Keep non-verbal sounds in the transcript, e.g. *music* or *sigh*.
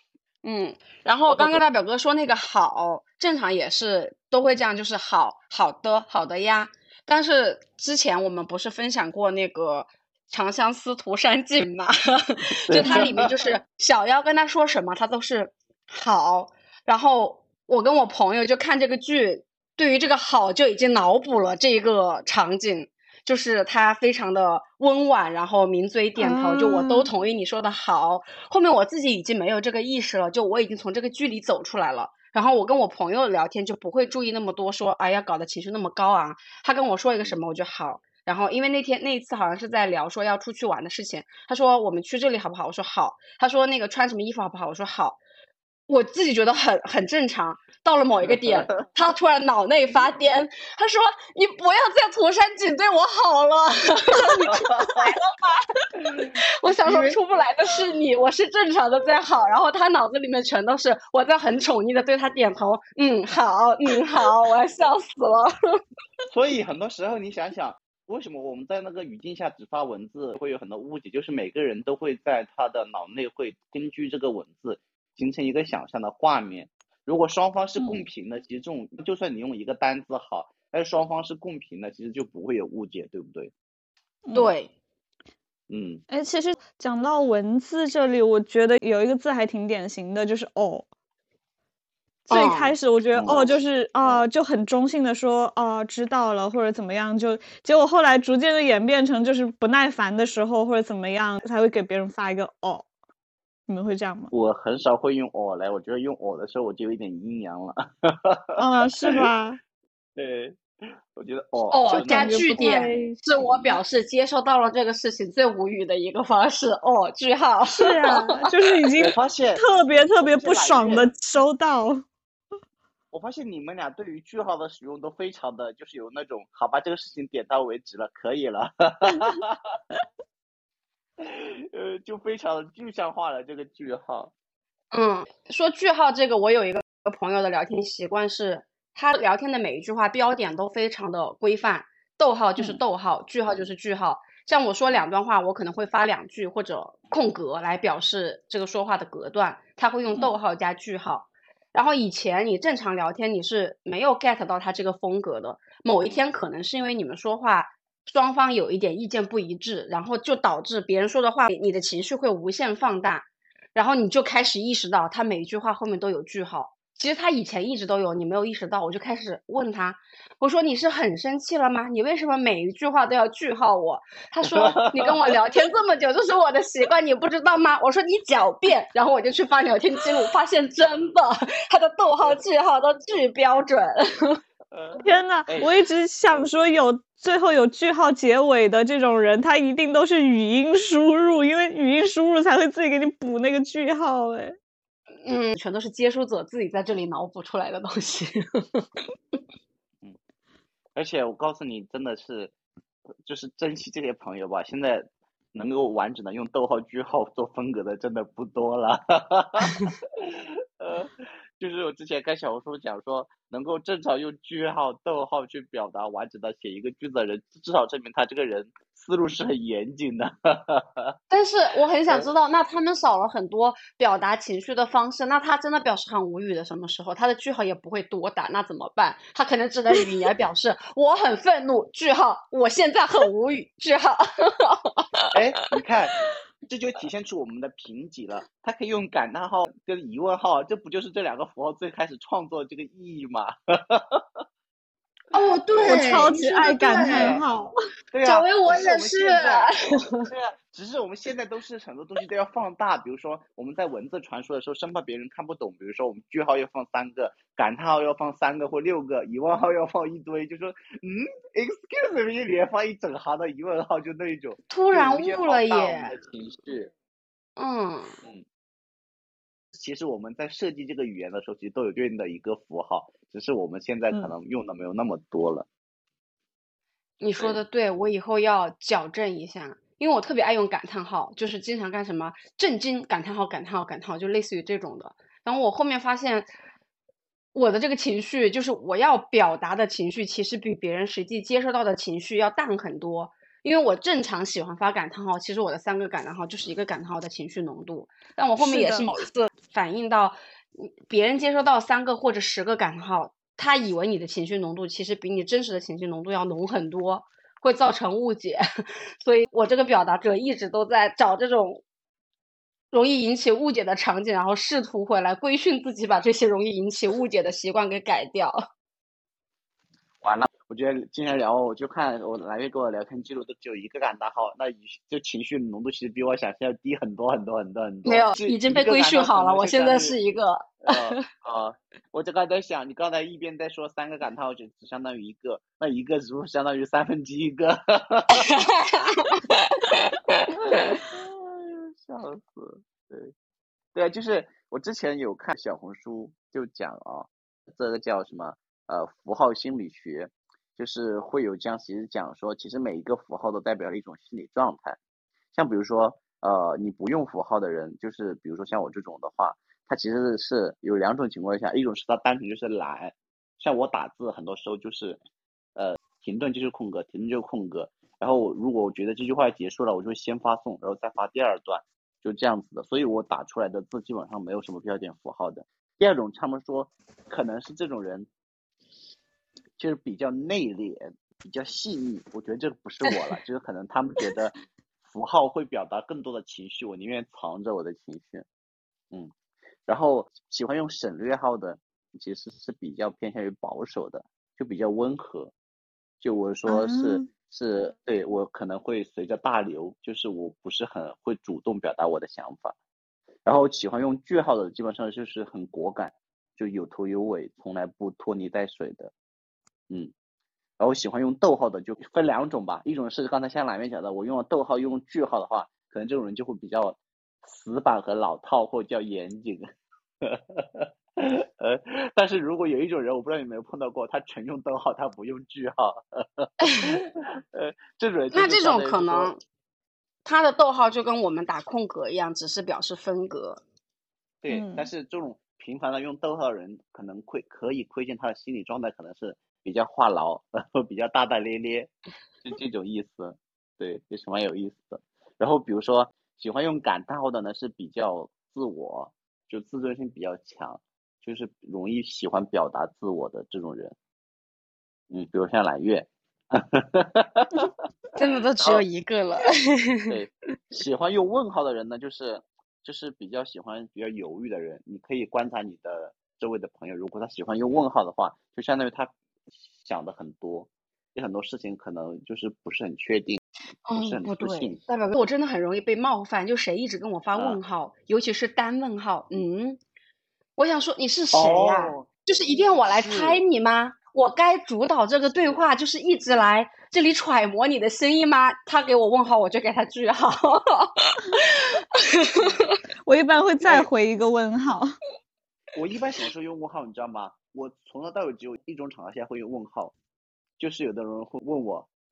嗯，然后刚刚大表哥说那个好，正常也是都会这样，就是好好的好的呀。但是之前我们不是分享过那个《长相思涂山璟》嘛？*laughs* 就它里面就是小妖跟他说什么，他都是好。然后我跟我朋友就看这个剧，对于这个好就已经脑补了这一个场景。就是他非常的温婉，然后抿嘴点头，就我都同意你说的好。后面我自己已经没有这个意识了，就我已经从这个剧里走出来了。然后我跟我朋友聊天就不会注意那么多，说哎呀搞得情绪那么高昂。他跟我说一个什么我就好。然后因为那天那一次好像是在聊说要出去玩的事情，他说我们去这里好不好？我说好。他说那个穿什么衣服好不好？我说好。我自己觉得很很正常，到了某一个点，*laughs* 他突然脑内发癫，他说：“你不要再涂山璟对我好了，*laughs* 你出不来了吗？” *laughs* 我想说出不来的是你，我是正常的在好，然后他脑子里面全都是我在很宠溺的对他点头，嗯好，嗯好，我要笑死了。所以很多时候你想想，为什么我们在那个语境下只发文字会有很多误解？就是每个人都会在他的脑内会根据这个文字。形成一个想象的画面。如果双方是共频的，其实这种就算你用一个单字好，但是双方是共频的，其实就不会有误解，对不对？对。嗯。哎，其实讲到文字这里，我觉得有一个字还挺典型的，就是“哦”。最开始我觉得“哦”就是啊，就很中性的说“哦，知道了”或者怎么样，就结果后来逐渐的演变成就是不耐烦的时候或者怎么样，才会给别人发一个“哦”。你们会这样吗？我很少会用“哦”来，我觉得用“哦”的时候我就有一点阴阳了。啊，*laughs* 是吧？*laughs* 对，我觉得“哦”哦加句点是我表示接受到了这个事情最无语的一个方式。哦，句号。是啊，就是已经发现特别特别不爽的收到。我发现你们俩对于句号的使用都非常的就是有那种，好吧，这个事情点到为止了，可以了，*laughs* 呃，就非常的具象化了这个句号。嗯，说句号这个，我有一个朋友的聊天习惯是，他聊天的每一句话标点都非常的规范，逗号就是逗号，句号就是句号。像我说两段话，我可能会发两句或者空格来表示这个说话的隔断，他会用逗号加句号。然后以前你正常聊天你是没有 get 到他这个风格的，某一天可能是因为你们说话双方有一点意见不一致，然后就导致别人说的话你的情绪会无限放大。然后你就开始意识到，他每一句话后面都有句号。其实他以前一直都有，你没有意识到。我就开始问他，我说你是很生气了吗？你为什么每一句话都要句号我？他说 *laughs* 你跟我聊天这么久，这是我的习惯，你不知道吗？我说你狡辩。然后我就去翻聊天记录，发现真的，他的逗号句号都巨标准。*laughs* 天呐，我一直想说有最后有句号结尾的这种人，他一定都是语音输入，因为语音输入才会自己给你补那个句号。哎，嗯，全都是接收者自己在这里脑补出来的东西。*laughs* 嗯，而且我告诉你，真的是，就是珍惜这些朋友吧。现在能够完整的用逗号、句号做风格的，真的不多了。*laughs* *laughs* 呃。就是我之前跟小红书讲说，能够正常用句号、逗号去表达完整的写一个句子的人，至少证明他这个人思路是很严谨的。*laughs* 但是我很想知道，那他们少了很多表达情绪的方式，那他真的表示很无语的什么时候？他的句号也不会多打，那怎么办？他可能只能语言表示 *laughs* 我很愤怒，句号，我现在很无语，句号。哎，你看。这就体现出我们的贫瘠了。他可以用感叹号跟疑问号，这不就是这两个符号最开始创作这个意义吗？*laughs* 哦，对，我超级爱感叹号。对啊，薇我也是。*laughs* 对啊，只是我们现在都是很多东西都要放大，比如说我们在文字传输的时候，生怕别人看不懂。比如说我们句号要放三个，感叹号要放三个或六个，疑问号要放一堆，就说嗯，excuse me，连放一整行的疑问号，就那一种。突然悟了耶。情绪。嗯。嗯。其实我们在设计这个语言的时候，其实都有对应的一个符号，只是我们现在可能用的没有那么多了。你说的对，我以后要矫正一下，因为我特别爱用感叹号，就是经常干什么震惊感叹号感叹号感叹号，就类似于这种的。然后我后面发现，我的这个情绪，就是我要表达的情绪，其实比别人实际接收到的情绪要淡很多。因为我正常喜欢发感叹号，其实我的三个感叹号就是一个感叹号的情绪浓度。但我后面也是某一次反映到，别人接收到三个或者十个感叹号，他以为你的情绪浓度其实比你真实的情绪浓度要浓很多，会造成误解。*laughs* 所以我这个表达者一直都在找这种容易引起误解的场景，然后试图回来规训自己，把这些容易引起误解的习惯给改掉。完了。我觉得今天聊，我就看我来月跟我聊天记录都只有一个感叹号，那就情绪浓度其实比我想象要低很多很多很多很多。没有，已经被规训好了。我现在是一个。啊，我就刚才想，你刚才一边在说三个感叹号，就只相当于一个，那一个是不是相当于三分之一个？哈哈哈哈哈！笑死，对，对啊，就是我之前有看小红书，就讲啊，这个叫什么呃符号心理学。就是会有这样，其实讲说，其实每一个符号都代表了一种心理状态。像比如说，呃，你不用符号的人，就是比如说像我这种的话，他其实是有两种情况下，一种是他单纯就是懒，像我打字很多时候就是，呃，停顿就是空格，停顿就是空格。然后如果我觉得这句话结束了，我就先发送，然后再发第二段，就这样子的。所以我打出来的字基本上没有什么标点符号的。第二种，他们说可能是这种人。就是比较内敛，比较细腻。我觉得这个不是我了，就是可能他们觉得符号会表达更多的情绪，我宁愿藏着我的情绪。嗯，然后喜欢用省略号的，其实是比较偏向于保守的，就比较温和。就我说是是对我可能会随着大流，就是我不是很会主动表达我的想法。然后喜欢用句号的，基本上就是很果敢，就有头有尾，从来不拖泥带水的。嗯，然后喜欢用逗号的就分两种吧，一种是刚才像哪面讲的，我用了逗号用句号的话，可能这种人就会比较死板和老套，或者叫严谨。呃，*laughs* 但是如果有一种人，我不知道你有没有碰到过，他纯用逗号，他不用句号。*laughs* 呃，这种人那这种可能，他的逗号就跟我们打空格一样，只是表示分隔。对，但是这种频繁的用逗号的人，可能会可以窥见他的心理状态，可能是比较话痨，*laughs* 然后比较大大咧咧，就这种意思。对，也是蛮有意思的。然后比如说喜欢用感叹号的呢，是比较自我，就自尊心比较强。就是容易喜欢表达自我的这种人，嗯，比如像揽月，真的都只有一个了。*laughs* 对，喜欢用问号的人呢，就是就是比较喜欢比较犹豫的人。你可以观察你的周围的朋友，如果他喜欢用问号的话，就相当于他想的很多，有很多事情可能就是不是很确定，不是很不对。代表哥，我真的很容易被冒犯，就谁一直跟我发问号，尤其是单问号，嗯。我想说你是谁呀？就是一定要我来猜你吗？我该主导这个对话，就是一直来这里揣摩你的心意吗？他给我问号，我就给他句号。*laughs* *laughs* 我一般会再回一个问号。我一般什么时候用问号，你知道吗？我从头到尾只有一种场合下会用问号，就是有的人会问我